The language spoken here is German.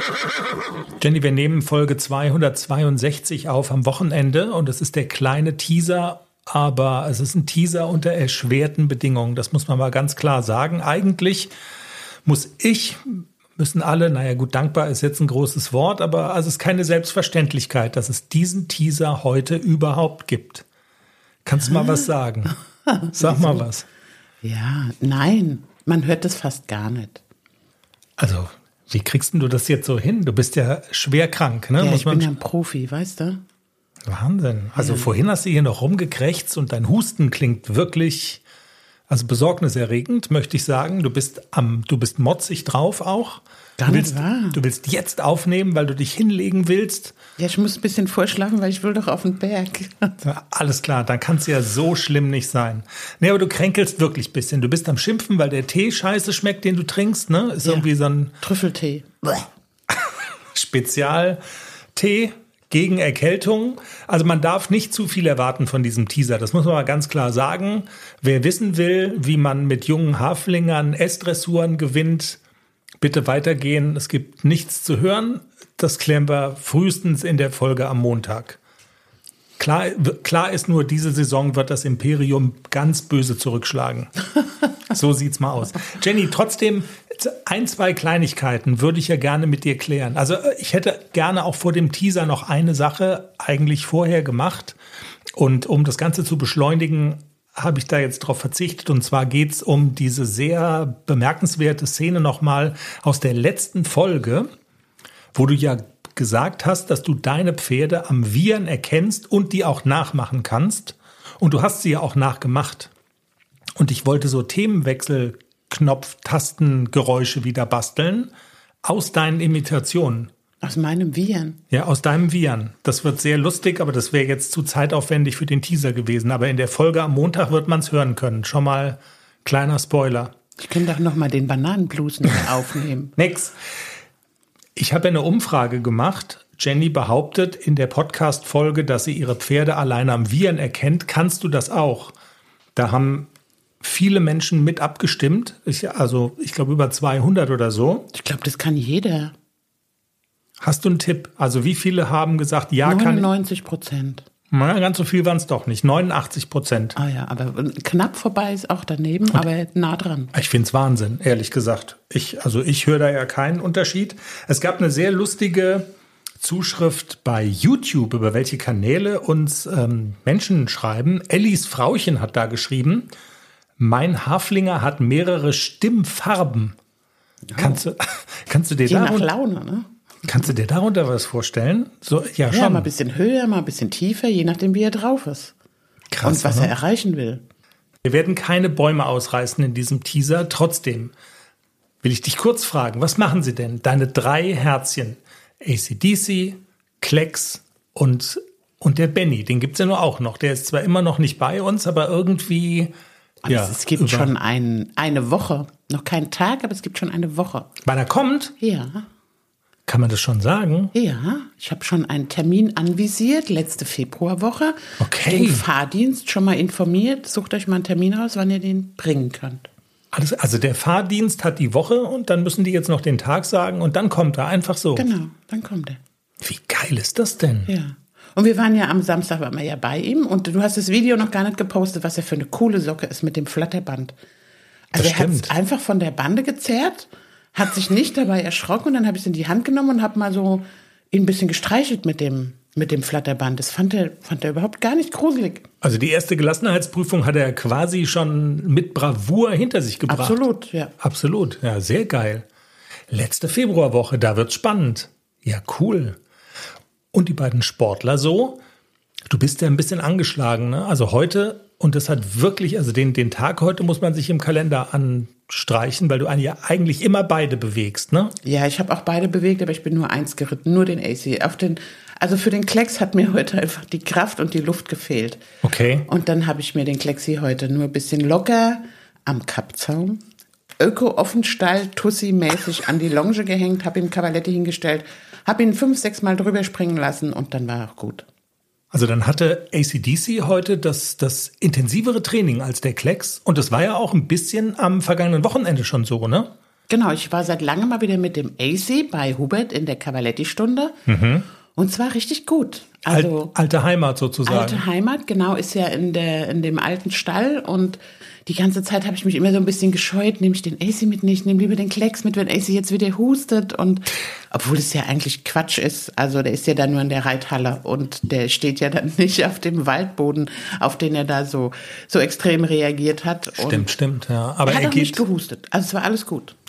Jenny, wir nehmen Folge 262 auf am Wochenende und es ist der kleine Teaser, aber es ist ein Teaser unter erschwerten Bedingungen. Das muss man mal ganz klar sagen. Eigentlich muss ich, müssen alle, naja gut, dankbar ist jetzt ein großes Wort, aber also es ist keine Selbstverständlichkeit, dass es diesen Teaser heute überhaupt gibt. Kannst du mal was sagen? Sag mal was. Ja, nein, man hört das fast gar nicht. Also, wie kriegst denn du das jetzt so hin? Du bist ja schwer krank, ne? Ja, Muss ich bin ja ein Profi, weißt du? Wahnsinn. Also vorhin hast du hier noch rumgekrächzt und dein Husten klingt wirklich, also besorgniserregend, möchte ich sagen. Du bist am, du bist motzig drauf auch. Gar du willst, wahr. Du willst jetzt aufnehmen, weil du dich hinlegen willst. Ja, ich muss ein bisschen vorschlafen, weil ich will doch auf den Berg. Ja, alles klar, dann kann es ja so schlimm nicht sein. Nee, aber du kränkelst wirklich ein bisschen. Du bist am Schimpfen, weil der Tee scheiße schmeckt, den du trinkst, ne? Ist Ja. irgendwie so ein Trüffeltee. Spezialtee gegen Erkältung. Also man darf nicht zu viel erwarten von diesem Teaser. Das muss man mal ganz klar sagen. Wer wissen will, wie man mit jungen Haflingern S-Dressuren gewinnt, bitte weitergehen. Es gibt nichts zu hören. Das klären wir frühestens in der Folge am Montag. Klar, klar ist nur, diese Saison wird das Imperium ganz böse zurückschlagen. So sieht's mal aus. Jenny, trotzdem ein, zwei Kleinigkeiten würde ich ja gerne mit dir klären. Also äh, ich hätte gerne auch vor dem Teaser noch eine Sache eigentlich vorher gemacht. Und um das Ganze zu beschleunigen, habe ich da jetzt drauf verzichtet. Und zwar geht's um diese sehr bemerkenswerte Szene nochmal aus der letzten Folge, wo du ja gesagt hast, dass du deine Pferde am Viren erkennst und die auch nachmachen kannst. Und du hast sie ja auch nachgemacht. Und ich wollte so Themenwechsel-Knopf-Tastengeräusche wieder basteln aus deinen Imitationen. Aus meinem Viren. Ja, aus deinem Viren. Das wird sehr lustig, aber das wäre jetzt zu zeitaufwendig für den Teaser gewesen. Aber in der Folge am Montag wird man es hören können. Schon mal kleiner Spoiler. Ich könnte doch noch mal den Bananenblues noch aufnehmen. Nix. Ich habe eine Umfrage gemacht. Jenny behauptet in der Podcast-Folge, dass sie ihre Pferde alleine am Viren erkennt. Kannst du das auch? Da haben viele Menschen mit abgestimmt. Ich, also, ich glaube, über 200 oder so. Ich glaube, das kann jeder. Hast du einen Tipp? Also, wie viele haben gesagt, ja, kann ich? 99 Prozent. Na, ganz so viel waren es doch nicht. 89 Prozent. Ah ja, aber knapp vorbei ist auch daneben, aber nah dran. Ich find's Wahnsinn, ehrlich gesagt. Ich, also ich höre da ja keinen Unterschied. Es gab eine sehr lustige Zuschrift bei YouTube, über welche Kanäle uns ähm, Menschen schreiben. Ellis Frauchen hat da geschrieben, mein Haflinger hat mehrere Stimmfarben. Kannst, du, kannst, du dir Je nach darunter, Laune, ne? kannst du dir darunter was vorstellen? So, ja, Ja, schon. mal ein bisschen höher, mal ein bisschen tiefer, je nachdem, wie er drauf ist. Krass, und was oder? er erreichen will. Wir werden keine Bäume ausreißen in diesem Teaser. Trotzdem will ich dich kurz fragen, was machen sie denn? Deine drei Herzchen. ACDC, Klecks und, und der Benny. Den gibt's ja nur auch noch. Der ist zwar immer noch nicht bei uns, aber irgendwie. Aber ja, es, es gibt schon ein, eine Woche. Noch kein Tag, aber es gibt schon eine Woche. Wann er kommt, Ja, kann man das schon sagen. ja. Ich habe schon einen Termin anvisiert, letzte Februarwoche. Okay. Den Fahrdienst schon mal informiert. Sucht euch mal einen Termin aus, wann ihr den bringen könnt. Alles, also der Fahrdienst hat die Woche und dann müssen die jetzt noch den Tag sagen und dann kommt er einfach so. Genau, dann kommt er. Wie geil ist das denn? Ja. Und wir waren ja am Samstag waren wir ja bei ihm und du hast das Video noch gar nicht gepostet, was er für eine coole Socke ist mit dem Flatterband. Also er hat stimmt. einfach von der Bande gezerrt, hat sich nicht dabei erschrocken und dann habe ich es in die Hand genommen und habe mal so ihn ein bisschen gestreichelt mit dem mit dem Flatterband. Das fand er fand er überhaupt gar nicht gruselig. Also die erste Gelassenheitsprüfung hat er quasi schon mit Bravour hinter sich gebracht. Absolut, ja. Absolut, ja, sehr geil. Letzte Februarwoche, da wird's spannend. Ja, cool. Und die beiden Sportler so, du bist ja ein bisschen angeschlagen, ne? Also heute, und das hat wirklich, also den, den Tag heute muss man sich im Kalender anstreichen, weil du ja eigentlich immer beide bewegst, ne? Ja, ich habe auch beide bewegt, aber ich bin nur eins geritten, nur den AC. Auf den, also für den Klecks hat mir heute einfach die Kraft und die Luft gefehlt. Okay. Und dann habe ich mir den Klexi heute nur ein bisschen locker am Kappzaum, Öko-Offenstall, Tussi-mäßig an die Longe gehängt, habe ihm Kavalette hingestellt, habe ihn fünf, sechs Mal drüber springen lassen und dann war auch gut. Also dann hatte ACDC heute das, das intensivere Training als der Klecks. Und das war ja auch ein bisschen am vergangenen Wochenende schon so, ne? Genau, ich war seit langem mal wieder mit dem AC bei Hubert in der Cavaletti-Stunde. Mhm. Und zwar richtig gut. Also alte Heimat sozusagen. Alte Heimat, genau, ist ja in der in dem alten Stall und die ganze Zeit habe ich mich immer so ein bisschen gescheut, nehme ich den AC mit nicht, nehme lieber den Klecks mit, wenn AC jetzt wieder hustet und obwohl es ja eigentlich Quatsch ist, also der ist ja da nur in der Reithalle und der steht ja dann nicht auf dem Waldboden, auf den er da so so extrem reagiert hat. Stimmt, und stimmt, ja. Aber er hat er auch geht nicht gehustet, also es war alles gut.